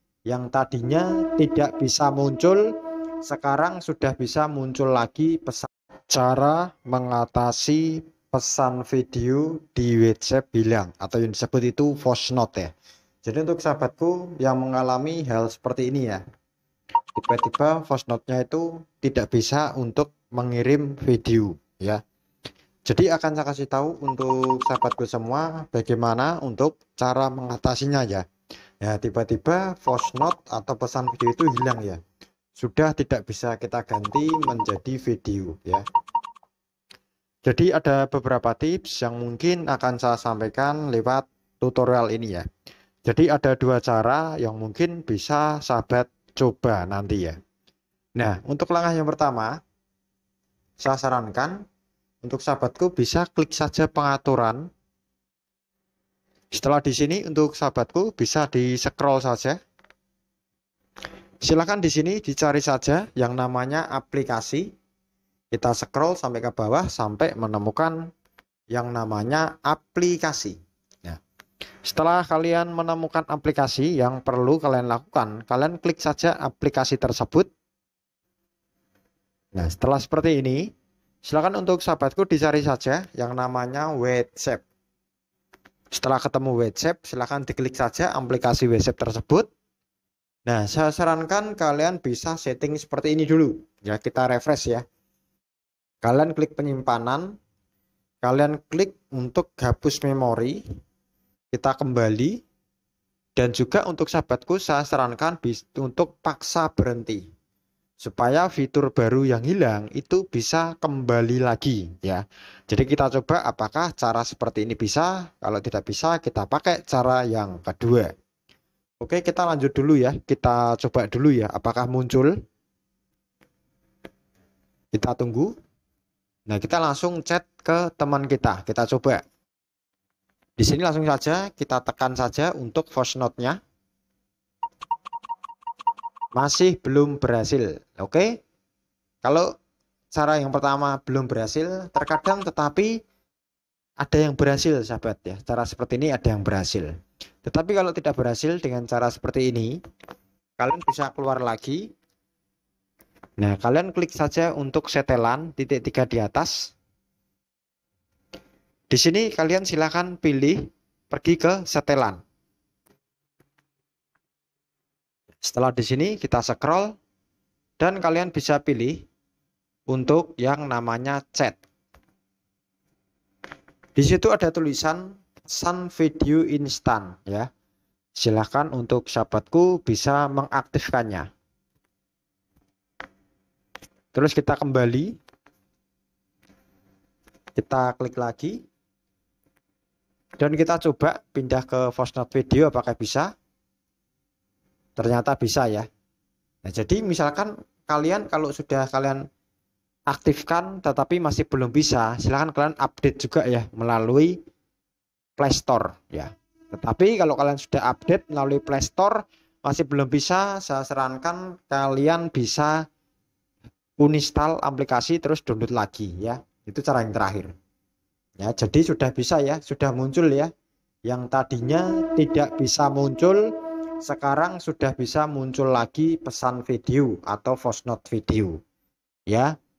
Yang tadinya tidak bisa muncul, sekarang sudah bisa muncul lagi pesan. Cara mengatasi pesan video di WhatsApp bilang atau yang disebut itu voice note ya. Jadi untuk sahabatku yang mengalami hal seperti ini ya, tiba-tiba voice note-nya itu tidak bisa untuk mengirim video ya. Jadi akan saya kasih tahu untuk sahabatku semua bagaimana untuk cara mengatasinya ya. Ya tiba-tiba voice note atau pesan video itu hilang ya. Sudah tidak bisa kita ganti menjadi video ya. Jadi ada beberapa tips yang mungkin akan saya sampaikan lewat tutorial ini ya. Jadi ada dua cara yang mungkin bisa sahabat coba nanti ya. Nah untuk langkah yang pertama saya sarankan untuk sahabatku bisa klik saja pengaturan. Setelah di sini untuk sahabatku bisa di scroll saja. Silakan di sini dicari saja yang namanya aplikasi. Kita scroll sampai ke bawah sampai menemukan yang namanya aplikasi. Ya. Setelah kalian menemukan aplikasi yang perlu kalian lakukan, kalian klik saja aplikasi tersebut. Nah, setelah seperti ini, Silakan untuk sahabatku dicari saja yang namanya WhatsApp. Setelah ketemu WhatsApp, silakan diklik saja aplikasi WhatsApp tersebut. Nah, saya sarankan kalian bisa setting seperti ini dulu. Ya, kita refresh ya. Kalian klik penyimpanan, kalian klik untuk hapus memori, kita kembali, dan juga untuk sahabatku saya sarankan untuk paksa berhenti supaya fitur baru yang hilang itu bisa kembali lagi ya. Jadi kita coba apakah cara seperti ini bisa? Kalau tidak bisa kita pakai cara yang kedua. Oke, kita lanjut dulu ya. Kita coba dulu ya apakah muncul. Kita tunggu. Nah, kita langsung chat ke teman kita. Kita coba. Di sini langsung saja kita tekan saja untuk voice note-nya masih belum berhasil. Oke. Kalau cara yang pertama belum berhasil, terkadang tetapi ada yang berhasil sahabat ya. Cara seperti ini ada yang berhasil. Tetapi kalau tidak berhasil dengan cara seperti ini, kalian bisa keluar lagi. Nah, kalian klik saja untuk setelan titik tiga di atas. Di sini kalian silakan pilih pergi ke setelan. Setelah di sini kita scroll dan kalian bisa pilih untuk yang namanya chat. Di situ ada tulisan Sun Video Instant ya. Silahkan untuk sahabatku bisa mengaktifkannya. Terus kita kembali. Kita klik lagi. Dan kita coba pindah ke voice note video apakah bisa. Ternyata bisa ya. Nah, jadi misalkan kalian kalau sudah kalian aktifkan tetapi masih belum bisa, silahkan kalian update juga ya melalui Play Store ya. Tetapi kalau kalian sudah update melalui Play Store masih belum bisa, saya sarankan kalian bisa uninstall aplikasi terus download lagi ya. Itu cara yang terakhir. Ya, jadi sudah bisa ya, sudah muncul ya. Yang tadinya tidak bisa muncul sekarang sudah bisa muncul lagi pesan video atau voice note video. Ya,